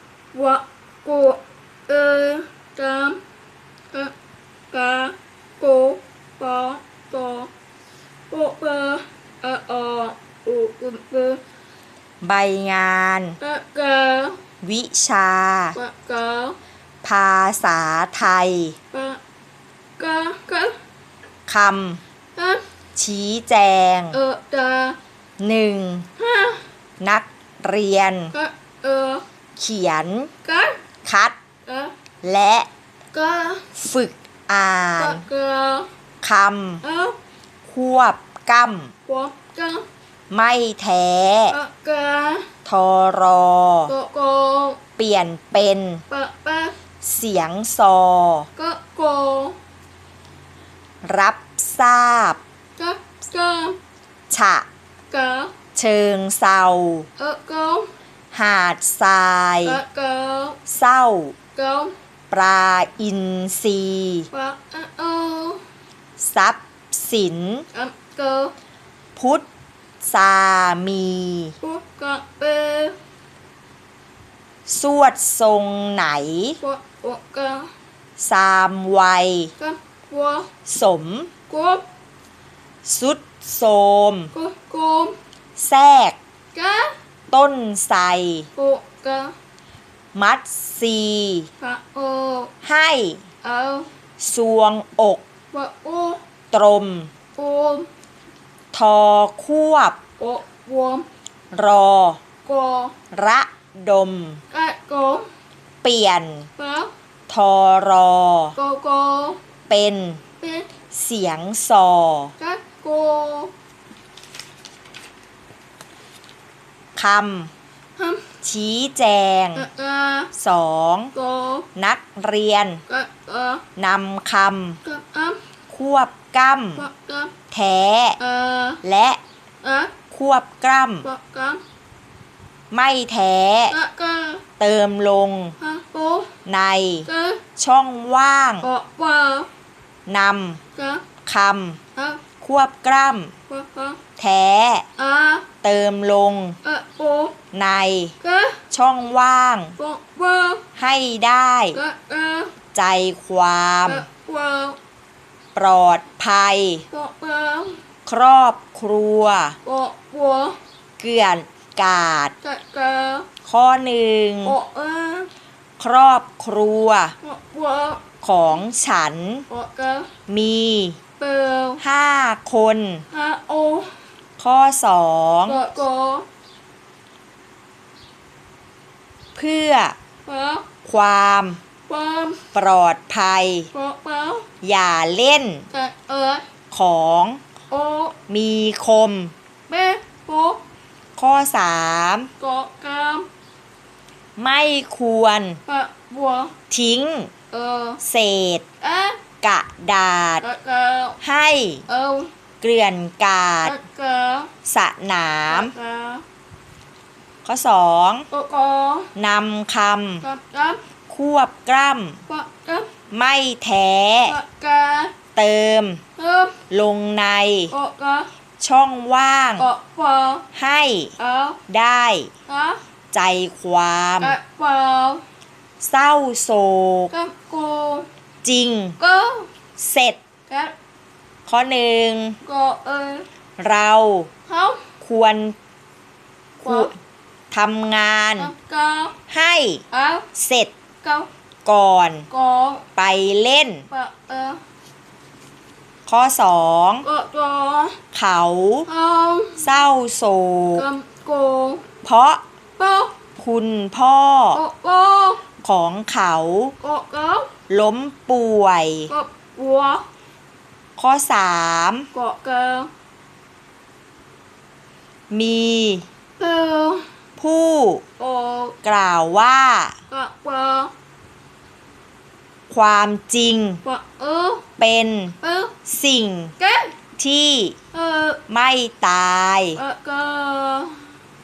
ปูปอโปโปูเปอเออออูอุมเปอร์ใบงาน เกอเกอวิชา เกอเกอภาษาไทย เกอเกอกอคเกอำชี้แจงเออเกอหนึ่งฮะนักเรียน เกอเออเขียนกอคัดกอและกอฝึก อ่ากะนกะคเออำ ควบกหัวกะำไม่แท้กะกะทอรอ โกโกเปลี่ยนเป็น ปะปะเสียงซอ กะโกรับทราบ กะกะฉะ กะเชิงเศร้าเออกะหาดทราย กะกะเศร้ากะ ปลาอินทรีปะเออเออทรัพย์สินอะกะพุทธสามีปุกะเปสวดทรงไหนปะปะกะสามวัยกะวัวสมกบสุดโสมกบกมแทรกกะต้นไทรปุกะ มัดซีปะโอให้เอาสวงอกปะโอตรม โอมทอควบ โอวมรอ กอระดม กะกมเปลี่ยนปะทอรอ โกโกเป็นเป็นเสียงซอ กะโกคฮัมำ ชี้แจงกะกะสองโกนักเรียนกะกะนำคกะอัมำควบกล้ปะกะำแท้เออและอะควบกล้ปะกะำไม่แท้กะกะเติมลงฮะโกในกะช่องว่างปะวานำกะคฮะำควบกล้ปะกะำ แท้อะเติมลงอะโกในกะช่องว่างปะวาให้ได้กะกะใจความกะวาปลอดภัยปะวาครอบครัวปะวัวเกลื่อนกาดกะกะข้อหนึ่งปะเอครอบครัวปะวัวของฉันปะกะมีเปลวห้าคนฮะโอ ข้อสองกะกอเพื่อปะความความปลอดภัยปะเปาอย่าเล่นกะเออของโอมีคม เบโปข้อสามกะกามไม่ควรปะวัวทิ้ง เออเศษอะกระดาษ กะกะให้ เออ เกลื่อนกาดกะกะสนามกะข้อสองกะกอนำคกะกะำควบกล้ปะกะำไม่แท้กะกะเติมเพิ่มลงในกะกะช่องว่างกะปะให้เอาได้กะใจความกะเปาเศร้าโศกกะโกจริงกะเสร็จกะ ข้อหนึ่งกะเออเราเขาควรกะทำงานกะกะให้เอาเสร็จกะก่อนกอไปเล่น ปะเออข้อสองกะจอเขาเอาเศร้าโศกกะโกเพราะปะคุณพ่อกะโกของเขากะกะล้มป่วยกะวัว ข้อสามกะกะมีเปลวผู้กะกล่าวว่ากะปะความจริงปะเออเป็นเออสิ่งแกะที่เออไม่ตายกะกะ